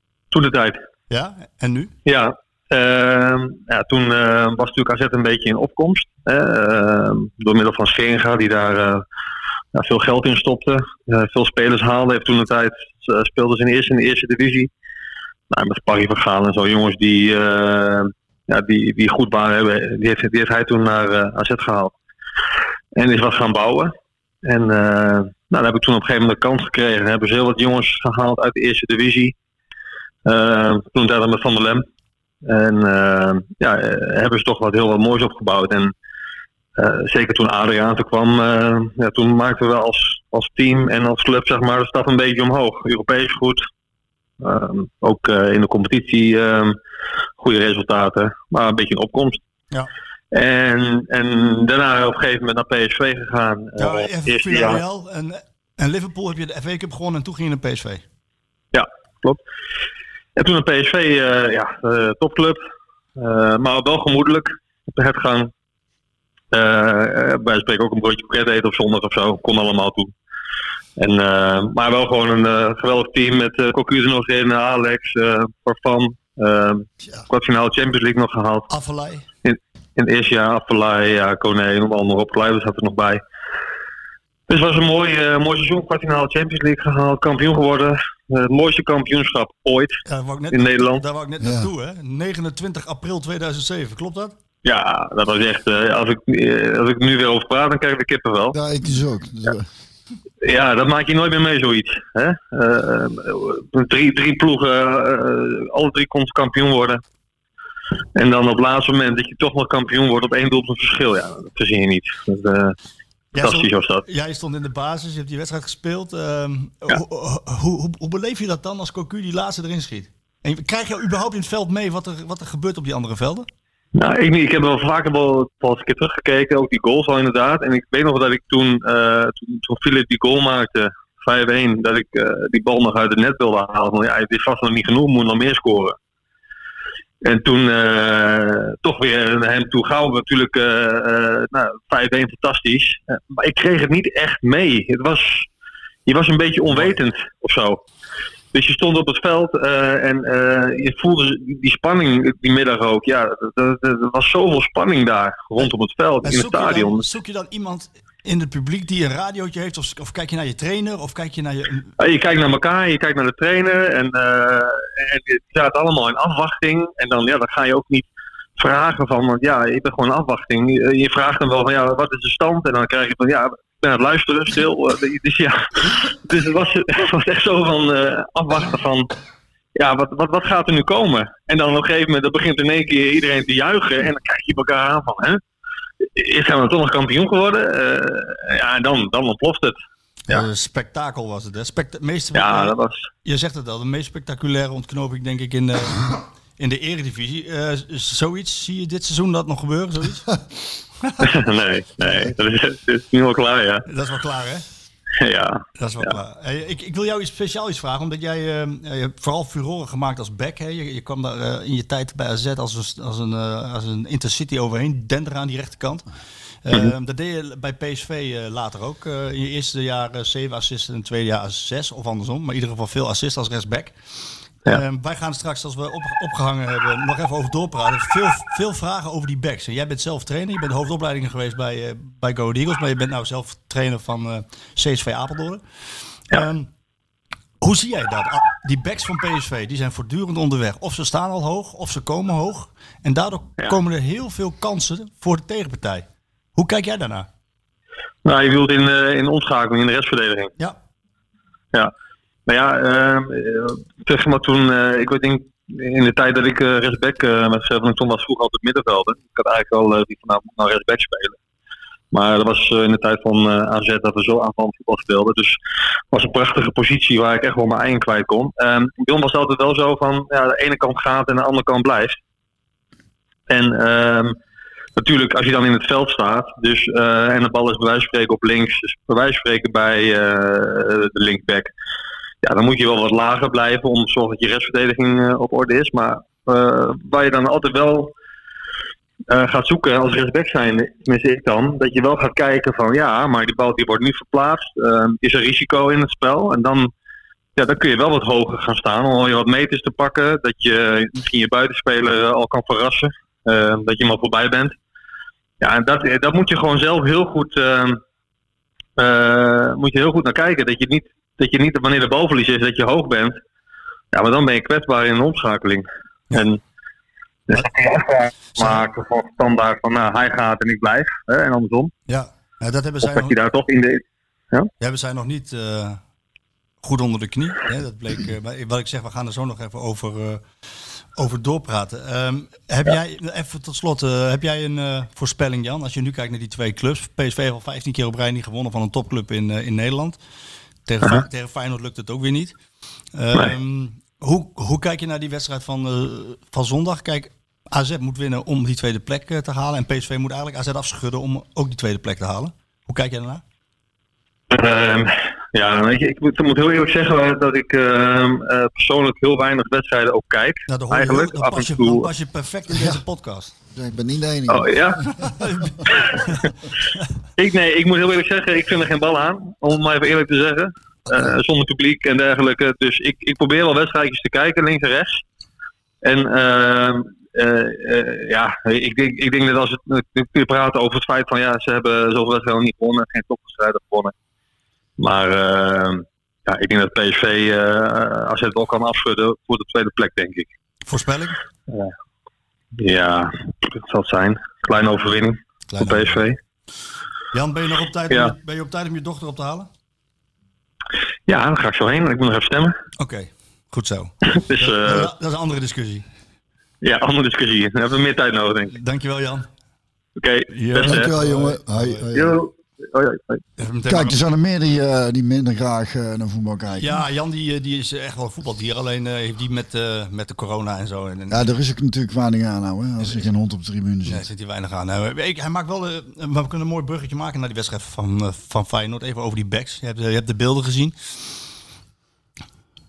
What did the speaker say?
Toen de tijd. Ja, en nu? Ja, ja toen eh, was natuurlijk AZ een beetje in opkomst. Ehm, door middel van Scheringa, die daar eh, veel geld in stopte. eh, veel spelers haalde. Heeft toen de tijd eh, speelden ze in de eerste, in de eerste divisie. Nou, met Parry van Gaal en zo jongens die, ja, die, die goed waren. hebben, Die heeft, die heeft hij toen naar AZ gehaald. En is wat gaan bouwen. En nou, daar heb ik toen op een gegeven moment de kans gekregen. En hebben ze heel wat jongens gehaald uit de eerste divisie. Eh, toen tijd met Van der Lem. En eh, ja, eh, hebben ze toch wat heel wat moois opgebouwd. En eh, zeker toen Adriaan er kwam, ja, toen maakten we als, als team en als club zeg maar, de stap een beetje omhoog. Europees goed. Ehm, ook in de competitie ehm, goede resultaten, maar een beetje een opkomst. Ja. En, en daarna op een gegeven moment naar PSV gegaan. Ja, even jaar. En, en Liverpool heb je de FA Cup gewonnen en toen ging je naar PSV. Ja, klopt. En toen een PSV, eh, ja, eh, topclub. Eh, maar wel gemoedelijk op de hertgang. Eh eh, wij spreken ook een broodje kroket eten op zondag of zo. Kon allemaal toe. En, maar wel gewoon een geweldig team met uh, Cocu er nog in, Alex, eh kwartfinale Champions League nog gehaald. Affelay. In, in het eerste jaar Affelay, ja, Kone, noem maar op. Kluivers zat er nog bij. Dus het was een mooi, eh, mooi seizoen. Kwartfinale Champions League gehaald. Kampioen geworden. Het mooiste kampioenschap ooit Ja, daar wou ik net, in Nederland. Daar wou ik net Ja. naartoe, hè? 29 april 2007, klopt dat? Ja, dat was echt. eh, als, ik, eh, als ik nu weer over praat, dan krijg ik de kippenvel. Ja, ik dus ook. Ja, dat maak je nooit meer mee, zoiets. Hè? Drie, drie ploegen, eh, alle drie konden kampioen worden. En dan op het laatste moment dat je toch nog kampioen wordt op één doelpunt verschil. Ja, dat verzin je niet. Dat, eh, fantastisch was dat. Jij stond in de basis, je hebt die wedstrijd gespeeld. Ehm, Ja. hoe, hoe, hoe, hoe beleef je dat dan als Cocu die laatste erin schiet? En krijg je überhaupt in het veld mee wat er, wat er gebeurt op die andere velden? Nou, ik, ik heb wel vaker wel, eens een keer teruggekeken, ook die goals al inderdaad. En ik weet nog dat ik toen, eh toen, toen Philip die goal maakte, 5-1, dat ik eh, die bal nog uit het net wilde halen. Want ja, het is vast nog niet genoeg, moet nog meer scoren. En toen eh, toch weer naar hem toe gauw natuurlijk eh, eh, nou, 5-1 fantastisch. Maar ik kreeg het niet echt mee. Het was, je was een beetje onwetend of zo. Dus je stond op het veld en je voelde die spanning die middag ook. Ja, er- was zoveel spanning daar rondom het veld, En in het stadion. dan, zoek je dan iemand in het publiek die een radiootje heeft? Of, kijk je naar je trainer? Of kijk je naar je... Je kijkt naar elkaar, je kijkt naar de trainer en, eh, en die zaten allemaal in afwachting. En dan, ja, dan ga je ook niet vragen van, want ja, ik ben gewoon in afwachting. Je, je vraagt dan wel van, ja, wat is de stand? En dan krijg je van, ja, ik ben aan het luisteren stil. Eh, Dus ja, dus het was, het was echt zo van eh, afwachten van, ja, wat, wat, wat gaat er nu komen? En dan op een gegeven moment begint in één keer iedereen te juichen en dan kijk je elkaar aan van, hè? Is hij dan toch nog kampioen geworden? Eh, ja, en dan, dan ontploft het. Ja. Spektakel was het, hè? Spect meest, Ja, dat was... Je zegt het al, de meest spectaculaire ontknoping denk ik in de, in de eredivisie. Eh, zoiets, zie je dit seizoen dat nog gebeuren, zoiets? nee, nee, dat is, dat is nu al klaar, ja. Dat is wel klaar, hè? ja. Dat is wel Ja. klaar. Ik, ik wil jou iets speciaal iets vragen, omdat jij eh, je hebt vooral furoren gemaakt als back. Hè? Je, je kwam daar eh, in je tijd bij AZ als een, als een, eh, als een intercity overheen, dender aan die rechterkant. Mhm. Dat deed je bij PSV eh, later ook. In je eerste jaar 7 assists en in het tweede jaar 6 of andersom. Maar in ieder geval veel assists als rechtsback. Ja. Eh, wij gaan straks, als we op, opgehangen hebben, nog even over doorpraten. Veel, veel vragen over die backs. En jij bent zelf trainer. Je bent hoofdopleidingen geweest bij, eh bij Go Eagles. Maar je bent nou zelf trainer van eh, CSV Apeldoorn. Ehm, hoe zie jij dat? Ah, Die backs van PSV die zijn voortdurend onderweg. Of ze staan al hoog, of ze komen hoog. En daardoor Ja. komen er heel veel kansen voor de tegenpartij. Hoe kijk jij daarnaar? Nou, je wilt in, eh, in omschakeling, in de restverdediging. Ja. Ja. Maar ja, ehm, eh, zeg maar toen, eh, ik weet denk, in de tijd dat ik eh, rechtsback eh met toen was vroeger altijd middenvelder. Ik had eigenlijk al eh, die vanavond naar rechtsback spelen. Maar dat was in de tijd van AZ dat we zo aanvallend voetbal speelden. Dus het was een prachtige positie waar ik echt wel mijn eigen kwijt kon. Ons was altijd wel zo van, ja, de ene kant gaat en de andere kant blijft. En ehm, natuurlijk, als je dan in het veld staat, dus, en de bal is bij wijze van spreken op links, dus bij wijze van spreken bij de linkback. Ja, dan moet je wel wat lager blijven om te zorgen dat je restverdediging eh, op orde is. Maar eh, waar je dan altijd wel eh, gaat zoeken als rechtsback zijn, tenminste ik dan, dat je wel gaat kijken van ja, maar die bal die wordt nu verplaatst. eh, is er risico in het spel? En dan, ja, dan kun je wel wat hoger gaan staan om al je wat meters te pakken. Dat je misschien je buitenspeler al kan verrassen. eh, dat je al voorbij bent. Ja, en dat, dat moet je gewoon zelf heel goed, eh, eh, moet je heel goed naar kijken. Dat je niet, dat je niet wanneer de balverlies is, dat je hoog bent. Ja, maar dan ben je kwetsbaar in een omschakeling. En dus dan kun je afspraken maken voor standaard van nou, hij gaat en ik blijf. Hè, en andersom. Ja, Ja, dat hebben Of zij dat nog, je daar toch in de... ja, hebben zij nog niet eh, goed onder de knie. Hè? Dat bleek, eh, maar wat ik zeg, we gaan er zo nog even over, eh, over doorpraten. Ehm, heb jij, even tot slot, eh, heb jij een eh, voorspelling Jan? Als je nu kijkt naar die twee clubs. PSV heeft al 15 keer op rij niet gewonnen van een topclub in, eh, in Nederland. Tegen, tegen Feyenoord lukt het ook weer niet. Ehm, hoe, hoe kijk je naar die wedstrijd van, eh, van zondag? Kijk, AZ moet winnen om die tweede plek eh, te halen. En PSV moet eigenlijk AZ afschudden om ook die tweede plek te halen. Hoe kijk jij daarnaar? Ehm, ja, weet je, ik moet, ik moet heel eerlijk zeggen dat ik ehm, eh, persoonlijk heel weinig wedstrijden ook kijk. Nou, je eigenlijk, af pas je, en toe. dan pas je perfect in deze podcast. Ik ben niet de enige. Oh ja? ik, nee, ik moet heel eerlijk zeggen, ik vind er geen bal aan. Om het maar even eerlijk te zeggen. Eh, zonder publiek en dergelijke. Dus ik, ik probeer wel wedstrijdjes te kijken, links en rechts. En ehm, eh, eh, ja, ik denk, ik denk dat als het, we kunnen praten over het feit van ja, ze hebben zoveel wedstrijden niet gewonnen, geen topwedstrijden gewonnen. Maar ehm, ja, ik denk dat PSV eh als het ook kan afschudden voor de tweede plek, denk ik. Voorspelling? Ja, dat zal het zijn. Kleine overwinning Kleine voor PSV. Jan, ben je nog op tijd, Ja. om, ben je op tijd om je dochter op te halen? Ja, daar ga ik zo heen. Ik moet nog even stemmen. Oké, goed zo. Dus eh, dat, dat is een andere discussie. ja, andere discussie. Dan hebben we meer tijd nodig, denk ik. Dankjewel Jan. Oké, Ja. beste, hè. Dankjewel, jongen. Hoi, hoi. Hoi, hoi, meteen Kijk, er zijn er meer die, eh, die minder graag eh, naar voetbal kijken. Ja, Jan die, eh, die is echt wel een voetbaldier. Alleen eh, heeft die met, eh, met de corona en zo. En, en, Ja, er is ook natuurlijk weinig aan nou, hè, als er geen hond op de tribune Nee, zit. zit hij weinig aan. Nou, ik, hij maakt wel, eh, we kunnen een mooi bruggetje maken naar die wedstrijd van, van Feyenoord. Even over die backs. Je hebt, je hebt de beelden gezien.